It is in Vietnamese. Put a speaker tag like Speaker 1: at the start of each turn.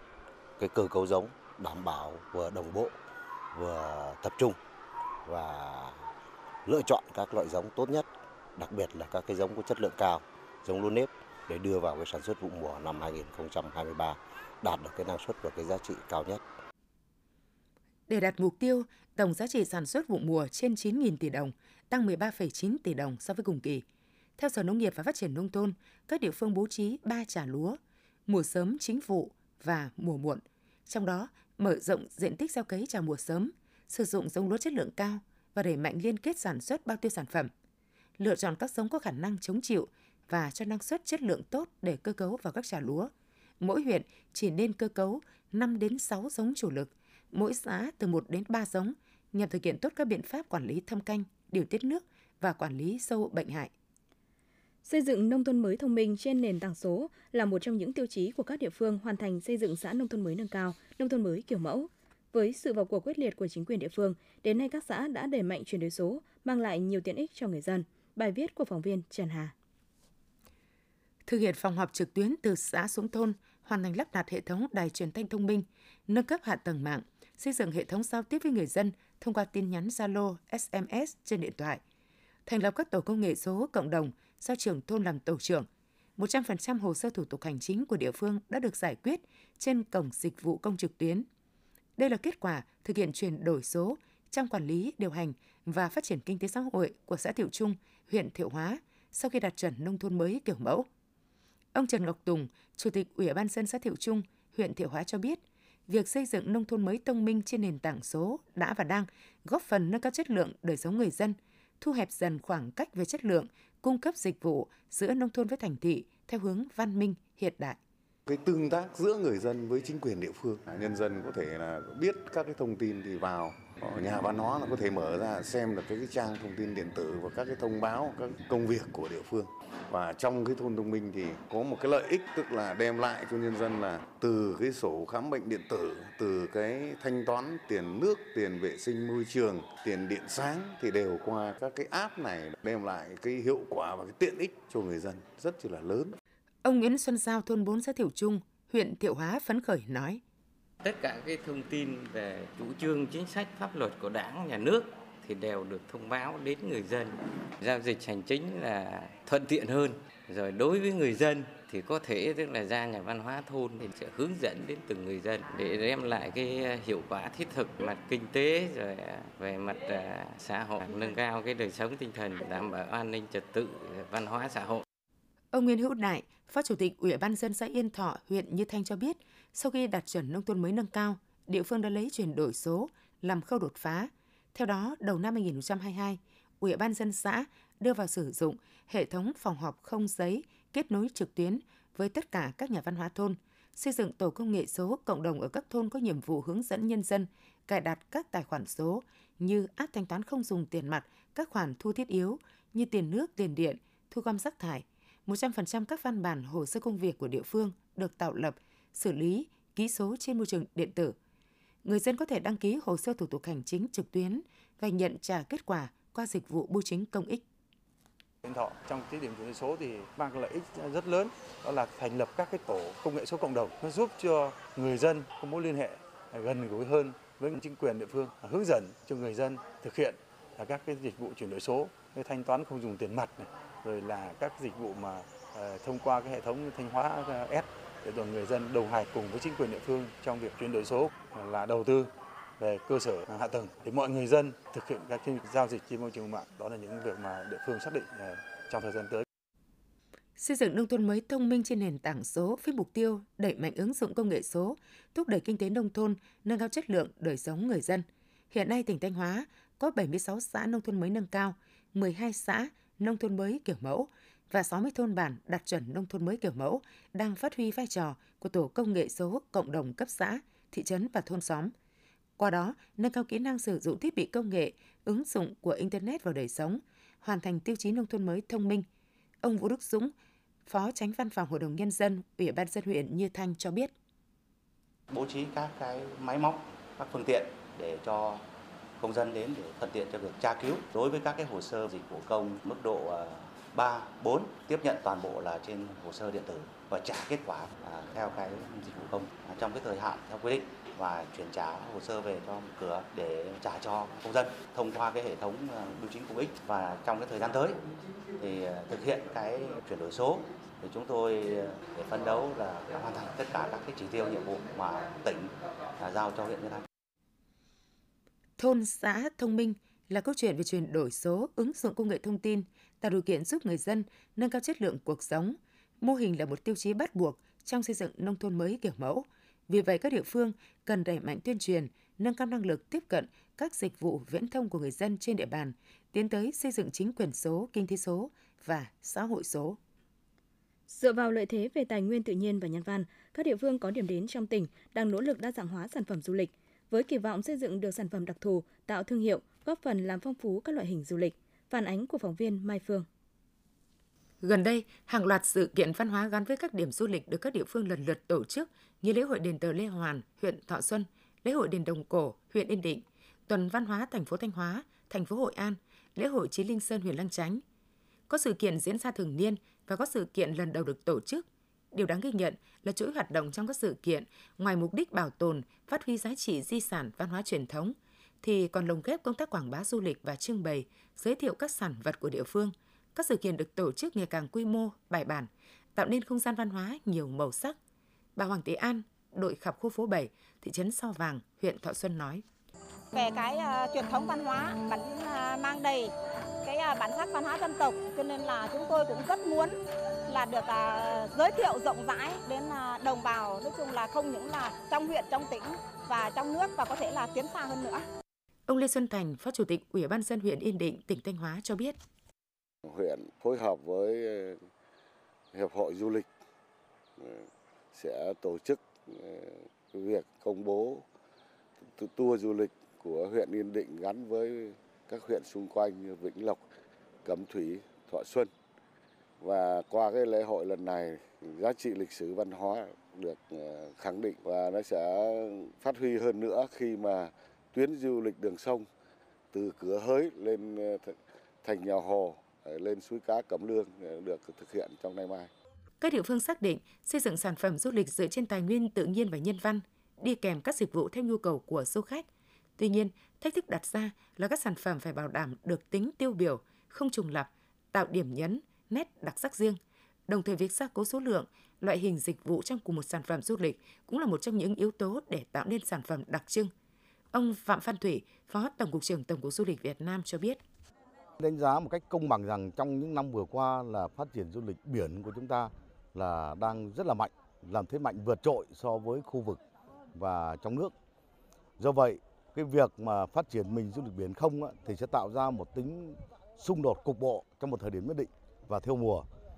Speaker 1: cái cơ cấu giống đảm bảo vừa đồng bộ vừa tập trung và lựa chọn các loại giống tốt nhất, đặc biệt là các cái giống có chất lượng cao, giống lúa nếp để đưa vào cái sản xuất vụ mùa năm 2023 đạt được cái năng suất và cái giá trị cao nhất.
Speaker 2: Để đạt mục tiêu, tổng giá trị sản xuất vụ mùa trên 9.000 tỷ đồng, tăng 13,9 tỷ đồng so với cùng kỳ. Theo Sở Nông nghiệp và Phát triển Nông thôn, các địa phương bố trí 3 trả lúa, mùa sớm chính vụ và mùa muộn. Trong đó, mở rộng diện tích gieo cấy trà mùa sớm, sử dụng giống lúa chất lượng cao và đẩy mạnh liên kết sản xuất bao tiêu sản phẩm. Lựa chọn các giống có khả năng chống chịu và cho năng suất chất lượng tốt để cơ cấu vào các trà lúa. Mỗi huyện chỉ nên cơ cấu 5 đến 6 giống chủ lực, mỗi xã từ 1 đến 3 giống nhằm thực hiện tốt các biện pháp quản lý thâm canh, điều tiết nước và quản lý sâu bệnh hại.
Speaker 3: Xây dựng nông thôn mới thông minh trên nền tảng số là một trong những tiêu chí của các địa phương hoàn thành xây dựng xã nông thôn mới nâng cao, nông thôn mới kiểu mẫu. Với sự vào cuộc quyết liệt của chính quyền địa phương, đến nay các xã đã đẩy mạnh chuyển đổi số, mang lại nhiều tiện ích cho người dân. Bài viết của phóng viên Trần Hà.
Speaker 2: Thực hiện phòng họp trực tuyến từ xã xuống thôn, hoàn thành lắp đặt hệ thống đài truyền thanh thông minh, nâng cấp hạ tầng mạng, xây dựng hệ thống giao tiếp với người dân thông qua tin nhắn Zalo, SMS trên điện thoại, thành lập các tổ công nghệ số cộng đồng do trưởng thôn làm tổ trưởng. 100% hồ sơ thủ tục hành chính của địa phương đã được giải quyết trên cổng dịch vụ công trực tuyến. Đây là kết quả thực hiện chuyển đổi số trong quản lý, điều hành và phát triển kinh tế xã hội của xã Thiệu Trung, huyện Thiệu Hóa sau khi đạt chuẩn nông thôn mới kiểu mẫu. Ông Trần Ngọc Tùng, Chủ tịch Ủy ban dân xã Thiệu Trung, huyện Thiệu Hóa cho biết, việc xây dựng nông thôn mới thông minh trên nền tảng số đã và đang góp phần nâng cao chất lượng đời sống người dân, thu hẹp dần khoảng cách về chất lượng, cung cấp dịch vụ giữa nông thôn với thành thị theo hướng văn minh, hiện đại.
Speaker 4: Cái tương tác giữa người dân với chính quyền địa phương nhân dân có thể là biết các cái thông tin thì vào. Ờ, nhà văn hóa là có thể mở ra xem được cái, cái trang thông tin điện tử và các cái thông báo các công việc của địa phương và trong cái thôn thông minh thì có một cái lợi ích tức là đem lại cho nhân dân là từ cái sổ khám bệnh điện tử từ cái thanh toán tiền nước tiền vệ sinh môi trường tiền điện sáng thì đều qua các cái app này đem lại cái hiệu quả và cái tiện ích cho người dân rất là lớn
Speaker 2: Ông Nguyễn Xuân Giao, thôn 4 xã Thiệu Trung, huyện Thiệu Hóa phấn khởi nói.
Speaker 5: Tất cả cái thông tin về chủ trương chính sách pháp luật của đảng, nhà nước thì đều được thông báo đến người dân. Giao dịch hành chính là thuận tiện hơn. Rồi đối với người dân thì có thể tức là ra nhà văn hóa thôn thì sẽ hướng dẫn đến từng người dân để đem lại cái hiệu quả thiết thực mặt kinh tế rồi à, về mặt à, xã hội nâng cao cái đời sống tinh thần đảm bảo an ninh trật tự văn hóa xã hội
Speaker 2: Ông Nguyễn Hữu Đại, Phó Chủ tịch Ủy ban dân xã Yên Thọ, huyện Như Thanh cho biết, sau khi đạt chuẩn nông thôn mới nâng cao, địa phương đã lấy chuyển đổi số làm khâu đột phá. Theo đó, đầu năm 2022, Ủy ban dân xã đưa vào sử dụng hệ thống phòng họp không giấy kết nối trực tuyến với tất cả các nhà văn hóa thôn, xây dựng tổ công nghệ số cộng đồng ở các thôn có nhiệm vụ hướng dẫn nhân dân cài đặt các tài khoản số như áp thanh toán không dùng tiền mặt, các khoản thu thiết yếu như tiền nước, tiền điện, thu gom rác thải, 100% các văn bản hồ sơ công việc của địa phương được tạo lập, xử lý, ký số trên môi trường điện tử. Người dân có thể đăng ký hồ sơ thủ tục hành chính trực tuyến và nhận trả kết quả qua dịch vụ bưu chính công ích.
Speaker 6: Yên Thọ trong cái điểm chuyển đổi số thì mang lợi ích rất lớn đó là thành lập các cái tổ công nghệ số cộng đồng nó giúp cho người dân có mối liên hệ gần gũi hơn với chính quyền địa phương hướng dẫn cho người dân thực hiện các cái dịch vụ chuyển đổi số như thanh toán không dùng tiền mặt này, rồi là các dịch vụ mà ờ, thông qua cái hệ thống thanh hóa S để toàn người dân đồng hành cùng với chính quyền địa phương trong việc chuyển đổi số là đầu tư về cơ sở hạ tầng để mọi người dân thực hiện các giao dịch trên môi trường mạng đó là những việc mà địa phương xác định ờ, trong thời gian tới
Speaker 2: xây dựng nông thôn mới thông minh trên nền tảng số với mục tiêu đẩy mạnh ứng dụng công nghệ số, thúc đẩy kinh tế nông thôn, nâng cao chất lượng đời sống người dân. Hiện nay tỉnh Thanh Hóa có 76 xã nông thôn mới nâng cao, 12 xã nông thôn mới kiểu mẫu và 60 thôn bản đạt chuẩn nông thôn mới kiểu mẫu đang phát huy vai trò của tổ công nghệ số cộng đồng cấp xã, thị trấn và thôn xóm. Qua đó, nâng cao kỹ năng sử dụng thiết bị công nghệ, ứng dụng của Internet vào đời sống, hoàn thành tiêu chí nông thôn mới thông minh. Ông Vũ Đức Dũng, Phó Tránh Văn phòng Hội đồng Nhân dân, Ủy ban dân huyện Như Thanh cho biết.
Speaker 7: Bố trí các cái máy móc, các phương tiện để cho công dân đến để thuận tiện cho việc tra cứu đối với các cái hồ sơ dịch vụ công mức độ à, 3, 4 tiếp nhận toàn bộ là trên hồ sơ điện tử và trả kết quả à, theo cái dịch vụ công à, trong cái thời hạn theo quy định và chuyển trả hồ sơ về cho một cửa để trả cho công dân thông qua cái hệ thống à, bưu chính công ích và trong cái thời gian tới thì thực hiện cái chuyển đổi số thì chúng tôi để phấn đấu là hoàn thành tất cả các cái chỉ tiêu nhiệm vụ mà tỉnh giao cho huyện Nhân Thanh
Speaker 2: thôn xã thông minh là câu chuyện về chuyển đổi số, ứng dụng công nghệ thông tin, tạo điều kiện giúp người dân nâng cao chất lượng cuộc sống. Mô hình là một tiêu chí bắt buộc trong xây dựng nông thôn mới kiểu mẫu. Vì vậy, các địa phương cần đẩy mạnh tuyên truyền, nâng cao năng lực tiếp cận các dịch vụ viễn thông của người dân trên địa bàn, tiến tới xây dựng chính quyền số, kinh tế số và xã hội số.
Speaker 3: Dựa vào lợi thế về tài nguyên tự nhiên và nhân văn, các địa phương có điểm đến trong tỉnh đang nỗ lực đa dạng hóa sản phẩm du lịch, với kỳ vọng xây dựng được sản phẩm đặc thù, tạo thương hiệu, góp phần làm phong phú các loại hình du lịch. Phản ánh của phóng viên Mai Phương.
Speaker 2: Gần đây, hàng loạt sự kiện văn hóa gắn với các điểm du lịch được các địa phương lần lượt tổ chức như lễ hội đền thờ Lê Hoàn, huyện Thọ Xuân, lễ hội đền Đồng Cổ, huyện Yên Định, tuần văn hóa thành phố Thanh Hóa, thành phố Hội An, lễ hội Chí Linh Sơn, huyện Lăng Chánh. Có sự kiện diễn ra thường niên và có sự kiện lần đầu được tổ chức. Điều đáng ghi nhận là chuỗi hoạt động trong các sự kiện, ngoài mục đích bảo tồn, phát huy giá trị di sản văn hóa truyền thống, thì còn lồng ghép công tác quảng bá du lịch và trưng bày, giới thiệu các sản vật của địa phương. Các sự kiện được tổ chức ngày càng quy mô, bài bản, tạo nên không gian văn hóa nhiều màu sắc. Bà Hoàng Thị An, đội khắp khu phố 7, thị trấn Sao Vàng, huyện Thọ Xuân nói.
Speaker 8: Về cái uh, truyền thống văn hóa, vẫn uh, mang đầy cái uh, bản sắc văn hóa dân tộc, cho nên là chúng tôi cũng rất muốn là được uh, giới thiệu rộng rãi đến uh, đồng bào, nói chung là không những là trong huyện, trong tỉnh và trong nước và có thể là tiến xa hơn nữa.
Speaker 2: Ông Lê Xuân Thành, Phó Chủ tịch Ủy ban dân huyện Yên Định, tỉnh Thanh Hóa cho biết.
Speaker 9: Huyện phối hợp với Hiệp hội Du lịch sẽ tổ chức việc công bố tour du lịch của huyện Yên Định gắn với các huyện xung quanh như Vĩnh Lộc, Cẩm Thủy, Thọ Xuân. Và qua cái lễ hội lần này, giá trị lịch sử văn hóa được ờ, khẳng định và nó sẽ phát huy hơn nữa khi mà tuyến du lịch đường sông từ cửa hới lên ờ, thành nhà hồ ờ, lên suối cá Cẩm Lương được thực hiện trong nay mai.
Speaker 2: Các địa phương xác định xây dựng sản phẩm du lịch dựa trên tài nguyên tự nhiên và nhân văn, đi kèm các dịch vụ theo nhu cầu của du khách. Tuy nhiên, thách thức đặt ra là các sản phẩm phải bảo đảm được tính tiêu biểu, không trùng lập, tạo điểm nhấn, nét đặc sắc riêng. Đồng thời việc gia cố số lượng, loại hình dịch vụ trong cùng một sản phẩm du lịch cũng là một trong những yếu tố để tạo nên sản phẩm đặc trưng. Ông Phạm Phan Thủy, Phó Tổng cục trưởng Tổng cục Du lịch Việt Nam cho biết.
Speaker 10: Đánh giá một cách công bằng rằng trong những năm vừa qua là phát triển du lịch biển của chúng ta là đang rất là mạnh, làm thế mạnh vượt trội so với khu vực và trong nước. Do vậy, cái việc mà phát triển mình du lịch biển không thì sẽ tạo ra một tính xung đột cục bộ trong một thời điểm nhất định và theo mùa.